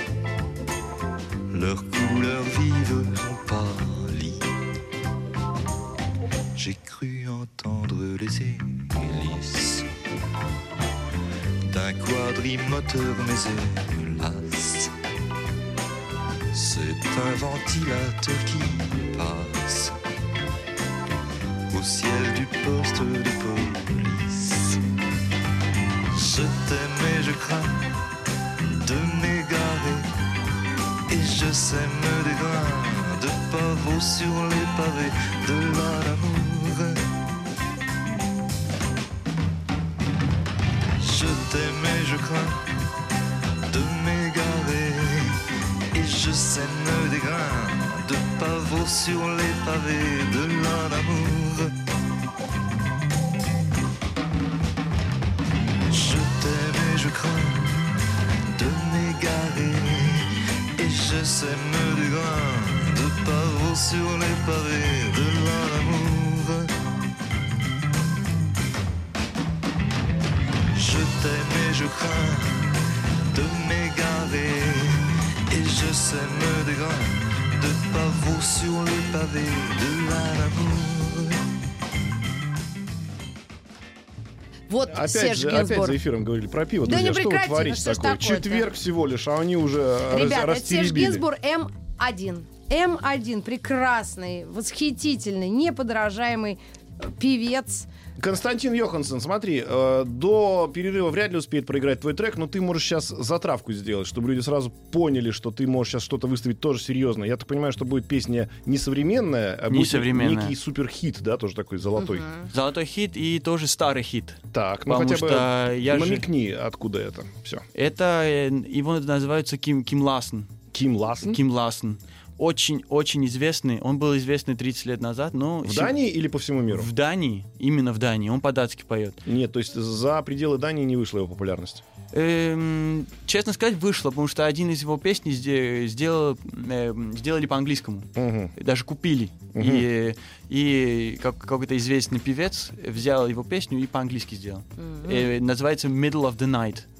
leurs couleurs vives J'ai cru entendre les hélices d'un quadrimoteur, mais hélas, c'est un ventilateur qui passe au ciel du poste de police. Je t'aime et je crains de m'égarer. Et je des grains de pavots sur les pavés de l'amour. Je t'aime et je crains de m'égarer. Et je sème des grains de pavots sur les pavés de l'amour. Je t'aime et je crains de m'égarer. Et je sème sur les pavés de l'amour. Je t'aime et je crains de m'égarer. Et je sème des grains de pavots sur les pavés de l'amour. Вот Опять Серж же, опять за эфиром говорили про пиво. Да Друзья, не что вы ну творите что ж такое? такое-то? Четверг всего лишь, а они уже раз- Ребята, это Серж. Гинзбург М1. М1 прекрасный, восхитительный, неподражаемый э, певец. Константин Йоханссон, смотри, э, до перерыва вряд ли успеет проиграть твой трек, но ты можешь сейчас затравку сделать, чтобы люди сразу поняли, что ты можешь сейчас что-то выставить тоже серьезно. Я так понимаю, что будет песня не современная, а Не будет некий суперхит, да, тоже такой золотой. Золотой хит и тоже старый хит. Так, ну Потому хотя что бы я же- намекни, откуда это. Все. Это э, его называется Ким, Ким Лассен. Ким Лассен? Ким Лассен. Очень-очень известный. Он был известный 30 лет назад, но... В сем- Дании или по всему миру? В Дании, именно в Дании. Он по-датски поет. Нет, то есть за пределы Дании не вышла его популярность. Эм, честно сказать, вышло, потому что один из его песней сде- сделал, эм, сделали по-английскому. Мгм. Даже купили. Мгм. И, и как, какой-то известный певец взял его песню и по-английски сделал. Э, называется Middle of the Night.